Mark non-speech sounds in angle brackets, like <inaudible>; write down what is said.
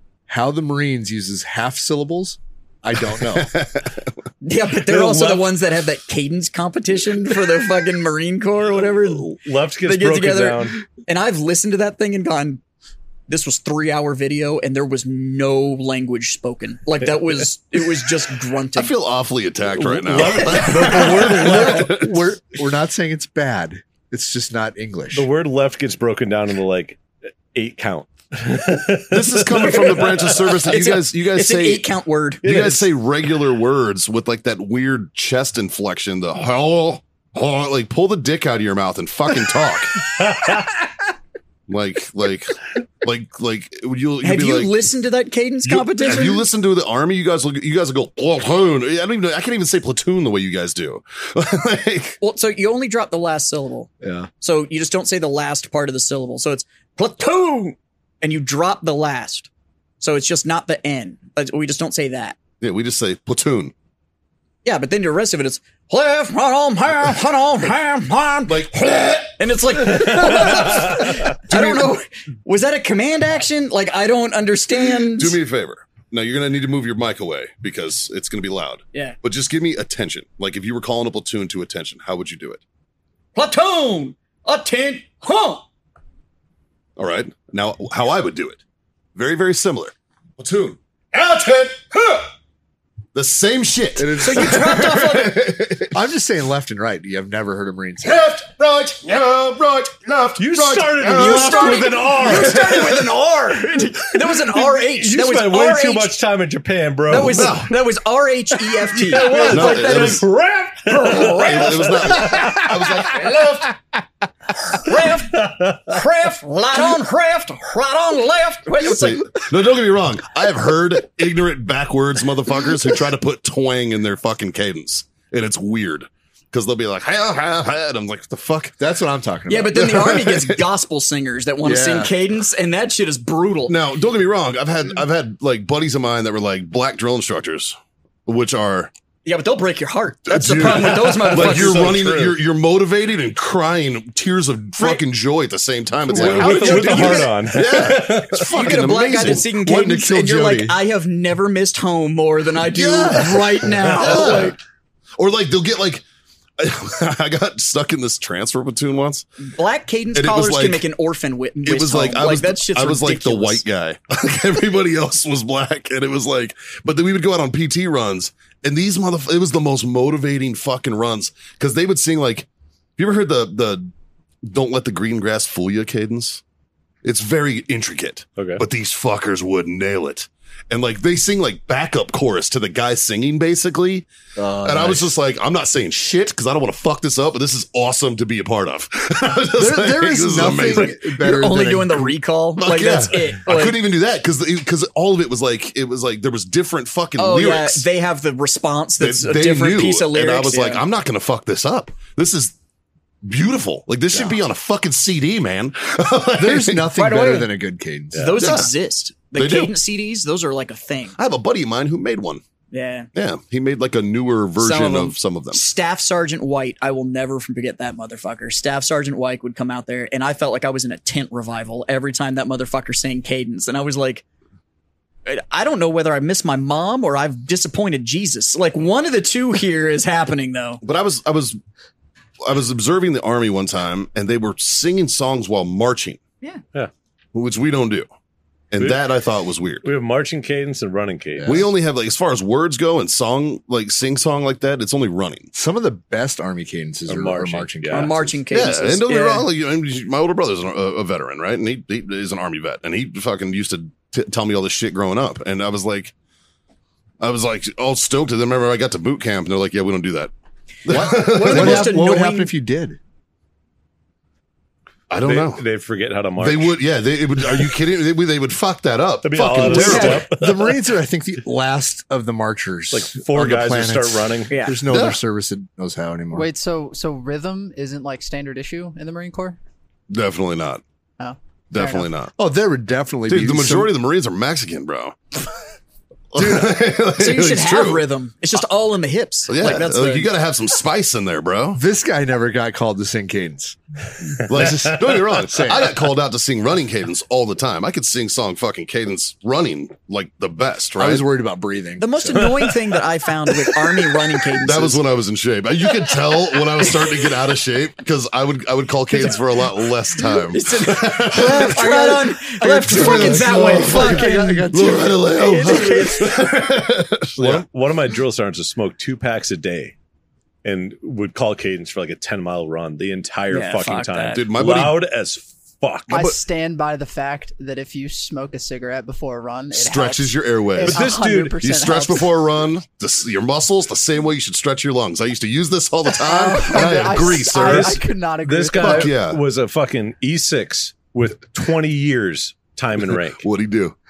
How the Marines uses half syllables, I don't <laughs> know. Yeah, but they're They're also left- the ones that have that cadence competition for the fucking Marine Corps or whatever. Left gets They get broken together. down. And I've listened to that thing and gone, this was three hour video and there was no language spoken. Like that was it was just grunting. I feel awfully attacked <laughs> right now. <laughs> we're we're not saying it's bad. It's just not English. The word left gets broken down into like eight count. <laughs> <laughs> this is coming from the branch of service that you It's a- guys. You guys it's an say eight count word. you It guys is. say regular words with like that weird chest inflection. The <laughs> hell, oh, like pull the dick out of your mouth and fucking talk. <laughs> like, like, like, like you'll, you'll Have be you like, listened to that cadence you- competition? If you listen to the army, you guys will, you guys will go platoon. I don't even know. I can't even say platoon the way you guys do. <laughs> like, well, so you only drop the last syllable. yeah. So you just don't say the last part of the syllable. So it's platoon and you drop the last. So it's just not the N. But We just don't say that. yeah, we just say platoon. Yeah, but then the rest of it is left, right, on, ham, hon, on, ham, hon. Like, <laughs> and <laughs> it's like <laughs> I don't know. Was that a command action? Like I don't understand. do me a favor. Now you're gonna need to move your mic away because it's gonna be loud. yeah, But just give me attention. Like if you were calling a platoon to attention, how would you do it? platoon, attend, huh? All right. Now, how I would do it. Very, very similar. Platoon. Attention. <laughs> Huh. The same shit. And it's- So you dropped off. On, <laughs> I'm just saying left and right. You have never heard a Marine say. Left, right, yeah, right, left. You right, started yeah, left right. started- with an R. you started with <laughs> an R. That was an R H. You That was spent way RH. too much time in Japan, bro. That was No, that was R H E F T. it's No, like <laughs> it- that it is was- rap. It, it <laughs> was not. I was like, left. Craft, <laughs> craft, right on craft, right on left. <laughs> It's like, See, no, don't get me wrong. I have heard ignorant backwards motherfuckers who try to put twang in their fucking cadence, and it's weird because they'll be like, ha, ha, ha, and I'm like, what the fuck? That's what I'm talking Yeah, <laughs> about. but then the army gets gospel singers that want to Yeah. sing cadence, and that shit is brutal. Now, don't get me wrong. I've had I've had like buddies of mine that were like black drill instructors, which are Yeah, but they'll break your heart. That's Dude. the problem with those <laughs> motherfuckers. like you're so running, true. you're you're motivated and crying tears of fucking joy at the same time. It's like, how With, did the- you with do the that? heart on. <laughs> <laughs> Yeah, it's you fucking get a black guy amazing. that's singing Wanting to cadence, kill and you're Jody. like, I have never missed home more than I do Yeah. <laughs> right now. <laughs> Yeah. Like, or like they'll get like <laughs> I got stuck in this transfer platoon once. black cadence And it was collars like- can make an orphan wit. It was like I was that shit's I was like the ridiculous. white guy. <laughs> Like everybody else was black, and it was like. But then we would go out on PT runs, and these motherf It was the most motivating fucking runs because they would sing like. You ever heard the the "Don't let the green grass fool you" cadence? It's very intricate. Okay. But these fuckers would nail it. and like they sing like backup chorus to the guy singing basically. Uh, Oh, and I was just like, I'm not saying shit because I don't want to fuck this up, but this is awesome to be a part of. <laughs> I was just There, like, there this is nothing amazing. <laughs> better. You're only than doing the recall. Fuck like yeah. that's it. I Like, couldn't even do that because because all of it was like it was like there was different fucking oh lyrics. yeah, they have the response that that's a different piece of lyrics. And I was like, yeah. I'm not going to fuck this up. This is beautiful. Like this should be on a fucking CD, man. <laughs> Like, <laughs> there's nothing Right better away. than a good cadence. those Yeah. exist. The They do. cadence CDs, those are like a thing. I have a buddy of mine who made one. Yeah. Yeah, he made like a newer version Some of of, them. some of them. Staff Sergeant White, I will never forget that motherfucker. Staff Sergeant White would come out there, and I felt like I was in a tent revival every time that motherfucker sang Cadence. And I was like, I don't know whether I miss my mom or I've disappointed Jesus. Like, one of the two here is happening, though. But I was I was I was observing the army one time, and they were singing songs while marching. Yeah. Yeah. which we don't do, and We- that I thought was weird. We have marching cadence and running cadence. We only have like as far as words go and song like sing song like that. It's only running. Some of the best army cadences Or are, are marching. marching, yeah. Or marching cadences. Yeah, and don't get me Yeah. wrong. Like, I mean, my older brother's an, a, a veteran, right? And he, he is an army vet, and he fucking used to t- tell me all this shit growing up, and I was like, I was like all stoked. And then remember, I got to boot camp, and they're like, "Yeah, we don't do that." One of the What, most hap- what would annoying- happen if you did? I don't they, know. They forget how to march. They would, yeah. They it would. Are you kidding? They, would- they would fuck that up. That'd be all Fucking out of terrible. step. <laughs> the Marines are, I think, the last of the marchers. Like four on the guys would planet. start running. Yeah. There's no Yeah. other service that knows how anymore. Wait, so so rhythm isn't like standard issue in the Marine Corps? Definitely not. Oh, Definitely not. Oh, there would definitely be Dude, the some- majority of the Marines are Mexican, bro. <laughs> Dude, <laughs> So you should have rhythm. It's just all in the hips. Yeah, like that's like, the, you got to have some spice in there, bro. This guy never got called to sing cadence. Like, don't get me wrong. I Same. got called out to sing running cadence all the time. I could sing song fucking cadence running like the best, I right? was worried about breathing. the most annoying thing that I found with army running <laughs> cadences. that was when I was in shape. You could tell when I was starting to get out of shape because I would I would call cadence for a lot less time. It's an, <laughs> left, right on, left, fucking that way. Fuck. I got, I got <laughs> Little right away. <laughs> One, of, one of my drill sergeants would smoke two packs a day and would call cadence for like a 10 mile run the entire Yeah, fucking fuck time. that. Dude, my buddy- Loud as fuck. I stand by the fact that if you smoke a cigarette before a run, it <laughs> Stretches helps. your airways. But this dude, 100% You stretch helps. before a run, this, your muscles the same way you should stretch your lungs. I used to use this all the time, and I agree, <laughs> I, sir. I could not agree. this with that. guy Fuck yeah. was a fucking E6 with 20 years time and rank. What'd he do?